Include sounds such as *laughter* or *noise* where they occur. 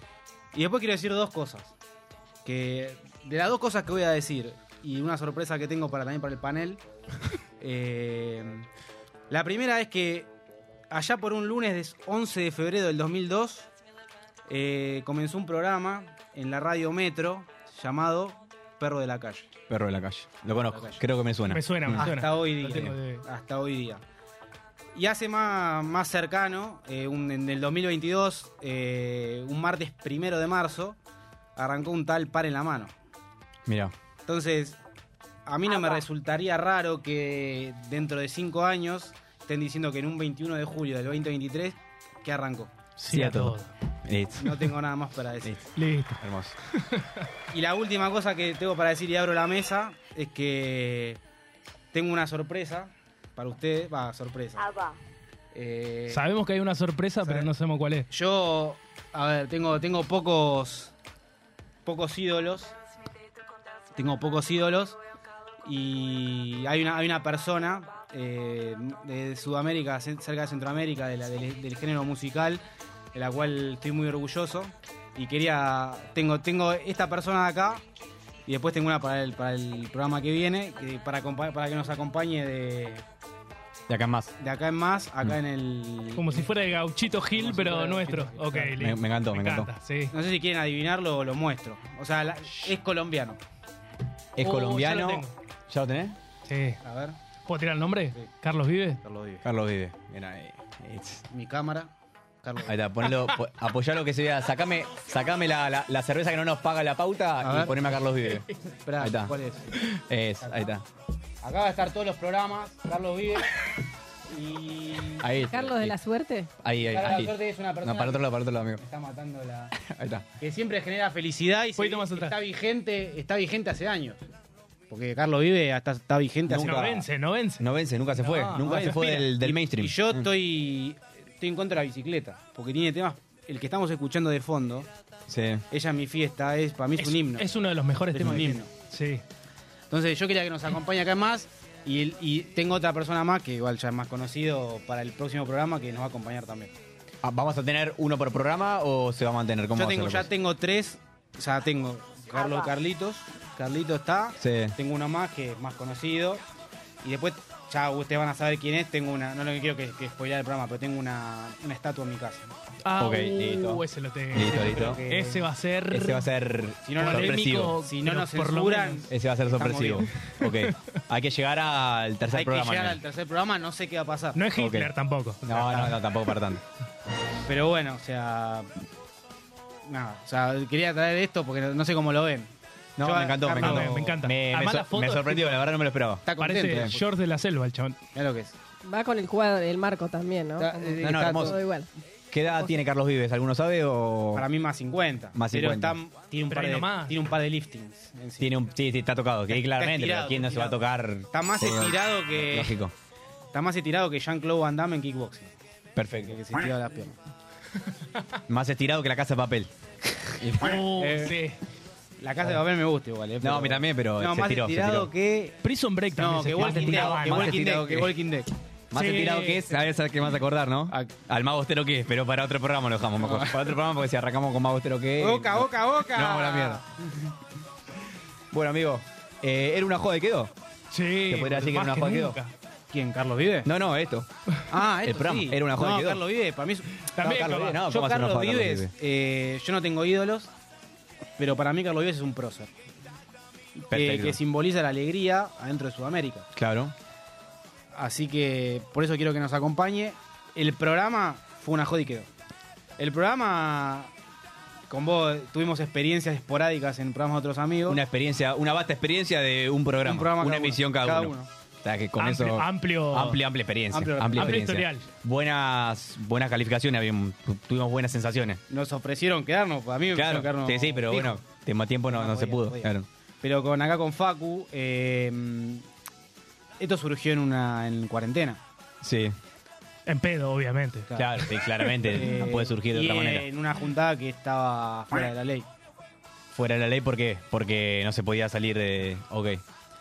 Y después quiero decir dos cosas. Que de las dos cosas que voy a decir, y una sorpresa que tengo para también para el panel. eh, la primera es que allá por un lunes des- 11 de febrero del 2002 eh, comenzó un programa en la radio Metro llamado Perro de la Calle. Perro de la calle. Lo conozco. La calle. Creo que me suena. Mm. Me suena, me suena. Hasta hoy Lo día. tengo de- Hasta hoy día. Y hace más, más cercano, eh, un- en el 2022, eh, un martes primero de marzo, arrancó un tal par en la mano. Mira. Entonces, a mí no me resultaría raro que dentro de cinco años estén diciendo que en un 21 de julio del 2023 que arrancó. Sí, a todo. It's No tengo nada más para decir. Listo. hermoso. Y la última cosa que tengo para decir y abro la mesa es que tengo una sorpresa para ustedes. Va, sorpresa. Ah. Eh, Sabemos que hay una sorpresa, ¿Sabe? pero no sabemos cuál es. yo, a ver, tengo, tengo pocos, pocos ídolos. Tengo pocos ídolos. Y hay una, hay una persona eh, de Sudamérica, ce- cerca de Centroamérica, de la- del, del género musical, de la cual estoy muy orgulloso. Y quería. Tengo, tengo esta persona de acá. Y después tengo una para el, para el programa que viene, que para, acompa- para que nos acompañe de, De acá en más. De acá en más, acá en el. Como si fuera el gauchito Gil, Como si pero fuera nuestro. Gauchito Gil, ok, claro. listo. Me- me encantó, me encantó. encanta, sí. No sé si quieren adivinarlo, lo muestro. O sea, la- es colombiano. Es Oh, colombiano. ya lo tengo. ¿Ya lo tenés? Sí. A ver, ¿Puedo tirar el nombre? Sí. Carlos Vive. Carlos Vive. Carlos Vive. Bien ahí. It's- Mi cámara, Carlos Ahí Vive. está, ponelo, po- apoyalo que se vea. Sacame, sacame la, la- la cerveza que no nos paga la A pauta y ver. poneme a Carlos Vive. Esperá, ahí está. ¿cuál es? Es, ahí está. Acá va a estar todos los programas, Carlos Vive. Y. Ahí. Carlos de la Suerte. Ahí, ahí, Carlos ahí. de la Suerte es una persona. No, para otro lado, para otro lado, amigo. Me está matando la. Ahí está. Que siempre genera felicidad y se Poquito ve más que atrás. está vigente, está vigente hace años. Porque Carlos Vive hasta está vigente hace Ah, Nunca- No vence, no vence. No vence, nunca se fue. No, nunca no se fue respira. del, del Y- mainstream. Mm. Y yo estoy, estoy en contra de la bicicleta, porque tiene temas. El que estamos escuchando de fondo, Sí. Ella es mi fiesta, es para mí es, un himno. es uno de los mejores Es temas un que himno. tiene. Sí. Entonces yo quería que nos acompañe acá más y, el- y tengo otra persona más que igual ya es más conocido para el próximo programa que nos va a acompañar también. Ah, ¿Vamos a tener uno por programa o se va a mantener? ¿Cómo Yo va a tengo, ser ya la tengo tres, o sea, tengo Carlos Carlitos, Carlitos está, cosa? Sí. tengo uno más que es más conocido y después ya ustedes van a saber quién es, tengo una, no lo que quiero que, que spoilear el programa, pero tengo una, una estatua en mi casa. Ah, Ok, uh, listo. ese lo tengo. Listo, listo. que- Ese va a ser. Ese va a ser Si no, no, sorpresivo. Si no Oh, pero nos por lo censuran, menos. Ese va a ser Estamos sorpresivo. Ok. Hay que llegar al tercer Hay que programa. llegar al al tercer programa, no sé qué va a pasar. No es Hitler Ok. tampoco. menos. No, no, no, tampoco para tanto. Pero bueno, o sea. Nada, o sea, quería traer esto porque no, no sé cómo lo ven. No, Yo me a- encantó, me Carlos- encantó. me encanta. Me, me Además, so- la foto me es sorprendió, la verdad no me lo esperaba. Está contento. Parece eh. George de la Selva, el chabón. Mirá lo que es. Va con el cuadro, el marco también, ¿no? Está- Como- eh, No, no, está hermoso. todo igual. ¿Qué edad tiene Carlos Vives? ¿Alguno sabe o...? todo- Para mí más 50. Más pero 50. está- tiene, un Pero par ahí de, nomás. tiene un par de liftings. en sí. Tiene un, sí, sí, está tocado, que claramente, pero estirado, ¿quién no se va a tocar? Está más Sí, estirado que. Lógico. Está más estirado que Jean-Claude Van Damme en kickboxing. Perfecto. Que se estira las piernas. Más estirado que la casa de papel. Uh, Eh. sí. La casa de papel me gusta igual, eh, No, pero- a mí también, pero No, se más estiró, se estirado estiró. que. Prison Break también. No, se que Walking Dead. tira. Más Que Walking estirado Dead. Que que- Walking Dead. Más Sí. estirado que es, a ver sabes qué más acordar, ¿no? Ah. Al más austero que es, pero para otro programa lo dejamos, me acuerdo. Para otro programa porque si arrancamos con más austero que es. Boca, no- boca, boca. No, vamos a la mierda. Bueno, amigo, eh, ¿era una joda y quedó? Sí. Se podría decir que más era una joda que quedó. nunca. ¿Quién? ¿Carlos Vive? No, no, esto. Ah, El esto programa, sí. era una joda No, que quedó. Carlos Vive, para mí es- También, no, Carlos capaz. Vives, yo, no, ¿cómo hacer una Carlos joda de Carlos Vives, Vives? eh, yo no tengo ídolos, pero para mí Carlos Vives es un prócer. Que, Perfecto. que simboliza la alegría adentro de Sudamérica. Claro. Así que por eso quiero que nos acompañe. El programa fue una joda y quedó. El programa, con vos tuvimos experiencias esporádicas en programas de otros amigos. Una experiencia, una vasta experiencia de un programa. Un programa una cada uno, emisión cada, cada uno. uno. O sea, que con Amplio- eso. amplio- Amplia, amplia experiencia. Amplio- Amplia, amplio experiencia. historial. Buenas, buenas calificaciones, habíamos- tu- tuvimos buenas sensaciones. Nos ofrecieron quedarnos, a mí me Claro, ofrecieron quedarnos. sí, sí, pero fijo. bueno, tema tiempo no, No, no se podía, pudo. podía. Claro. Pero con acá con Facu, eh, esto surgió en una en cuarentena. Sí, En pedo, obviamente. claro, sí, claramente, *laughs* Eh, no puede surgir de y otra manera. En una juntada que estaba fuera de la ley. Fuera de la ley, ¿por qué? Porque no se podía salir de. Ok.